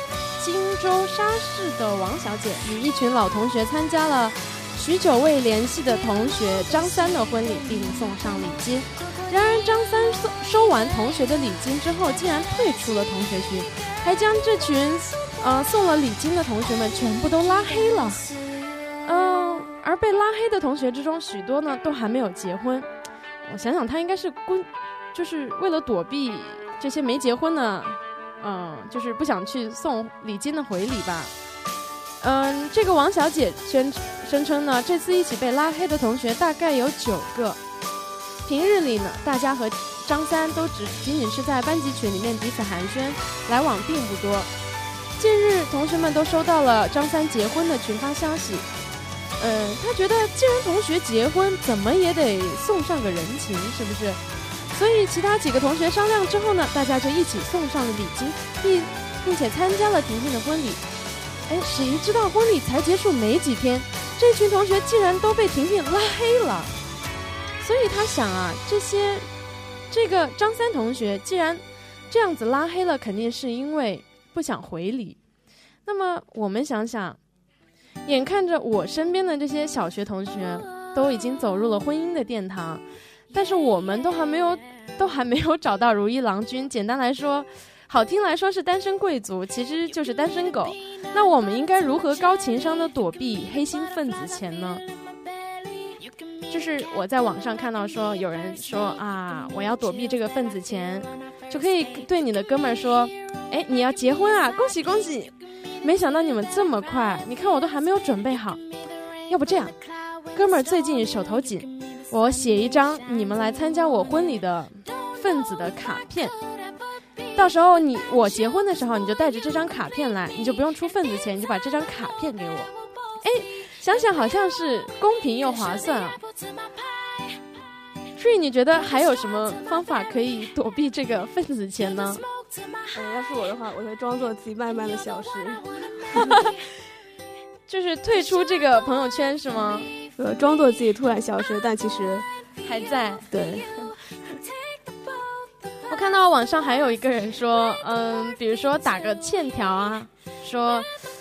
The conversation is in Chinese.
荆州沙市的王小姐与一群老同学参加了许久未联系的同学张三的婚礼，并送上礼金。然而张三收收完同学的礼金之后，竟然退出了同学群，还将这群呃送了礼金的同学们全部都拉黑了。嗯，而被拉黑的同学之中，许多呢都还没有结婚。我想想，他应该是孤。就是为了躲避这些没结婚的，嗯，就是不想去送礼金的回礼吧。嗯，这个王小姐宣声称呢，这次一起被拉黑的同学大概有九个。平日里呢，大家和张三都只仅仅是在班级群里面彼此寒暄，来往并不多。近日，同学们都收到了张三结婚的群发消息。嗯，他觉得既然同学结婚，怎么也得送上个人情，是不是？所以其他几个同学商量之后呢，大家就一起送上了礼金，并并且参加了婷婷的婚礼。哎，谁知道婚礼才结束没几天，这群同学竟然都被婷婷拉黑了。所以他想啊，这些这个张三同学既然这样子拉黑了，肯定是因为不想回礼。那么我们想想，眼看着我身边的这些小学同学都已经走入了婚姻的殿堂，但是我们都还没有都还没有找到如意郎君。简单来说。好听来说是单身贵族，其实就是单身狗。那我们应该如何高情商的躲避黑心分子钱呢？就是我在网上看到说，有人说啊，我要躲避这个分子钱，就可以对你的哥们儿说，哎，你要结婚啊，恭喜恭喜！没想到你们这么快，你看我都还没有准备好。要不这样，哥们儿最近手头紧，我写一张你们来参加我婚礼的份子的卡片。到时候你我结婚的时候，你就带着这张卡片来，你就不用出份子钱，你就把这张卡片给我。哎，想想好像是公平又划算啊。所以你觉得还有什么方法可以躲避这个份子钱呢？嗯，要是我的话，我会装作自己慢慢的消失，就是退出这个朋友圈是吗？呃，装作自己突然消失，但其实还在。对。我看到网上还有一个人说，嗯，比如说打个欠条啊，说，